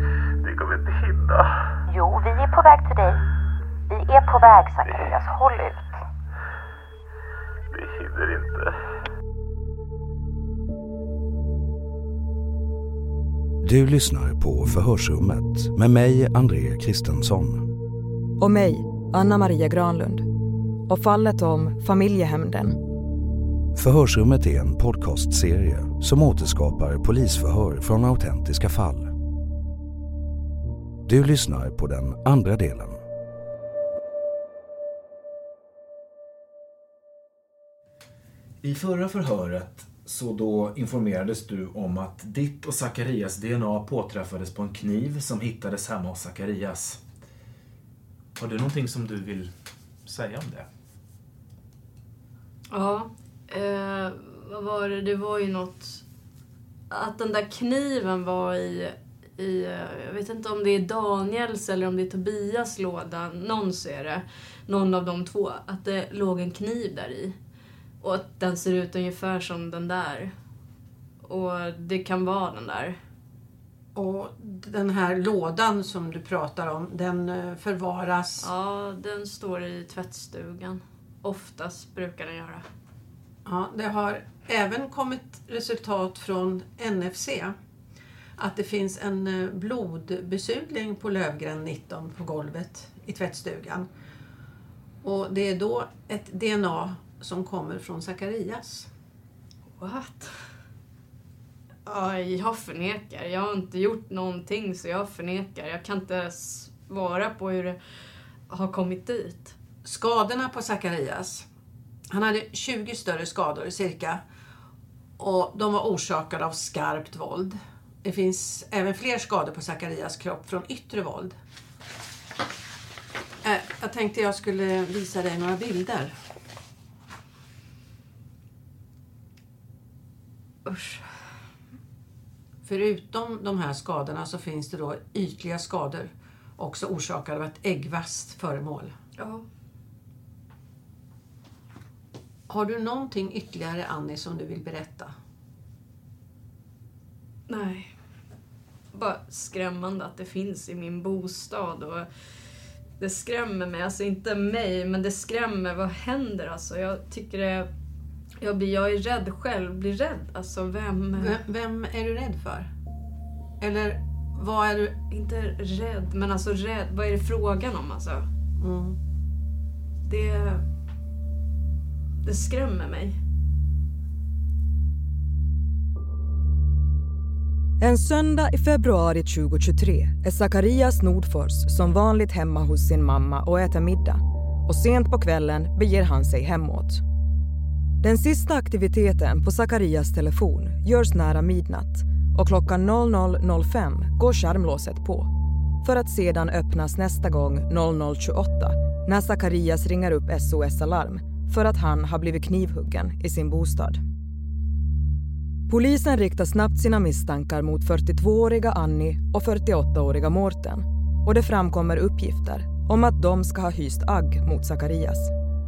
Det kommer inte hinna. Jo, vi är på väg till dig. Vi är på väg, Zacharias. Håll ut. Vi hinner inte. Du lyssnar på Förhörsrummet med mig, André Kristensson. Och mig, Anna Maria Granlund. Och fallet om familjehämnden. Förhörsrummet är en podcastserie som återskapar polisförhör från autentiska fall. Du lyssnar på den andra delen. I förra förhöret så då informerades du om att ditt och Zacharias DNA påträffades på en kniv som hittades hemma hos Zacharias. Har du någonting som du vill säga om det? Ja, eh, vad var det? Det var ju något... Att den där kniven var i, i... eh, Jag vet inte om det är Daniels eller om det är Tobias låda. Någons är det. Någon av de två. Att det låg en kniv där i. Och att den ser ut ungefär som den där. Och det kan vara den där. Och den här lådan som du pratar om, den eh, förvaras... Ja, den står i tvättstugan. Oftast brukar den göra. Ja, det har även kommit resultat från NFC. Att det finns en eh, blodbesudling på Lövgren 19 på golvet i tvättstugan. Och det är då ett DNA som kommer från Zacharias. What? Ja, jag förnekar. Jag har inte gjort någonting så jag förnekar. Jag kan inte svara på hur det har kommit dit. Skadorna på Zacharias. Han hade 20 större skador cirka. Och de var orsakade av skarpt våld. Det finns även fler skador på Zacharias kropp från yttre våld. Eh, Jag tänkte jag skulle visa dig några bilder. Usch. Förutom de här skadorna så finns det då ytliga skador också orsakade av ett äggvast föremål. Ja. Har du någonting ytterligare Annie som du vill berätta? Nej. bara skrämmande att det finns i min bostad. Och det skrämmer mig, alltså inte mig, men det skrämmer. Vad händer alltså? Jag tycker det... Jag, blir, jag är rädd själv, blir rädd. Alltså vem... Vem, vem är du rädd för? Eller vad är du... Inte rädd, men alltså rädd. Vad är det frågan om alltså? Mm. Det... Det skrämmer mig. En söndag i februari 2023 är Zacharias Nordfors som vanligt hemma hos sin mamma och äter middag. Och sent på kvällen beger han sig hemåt. Den sista aktiviteten på Zacharias telefon görs nära midnatt och klockan 00.05 går skärmlåset på för att sedan öppnas nästa gång 00.28 när Zacharias ringer upp SOS Alarm för att han har blivit knivhuggen i sin bostad. Polisen riktar snabbt sina misstankar mot 42-åriga Annie och 48-åriga Mårten och det framkommer uppgifter om att de ska ha hyst agg mot Zacharias.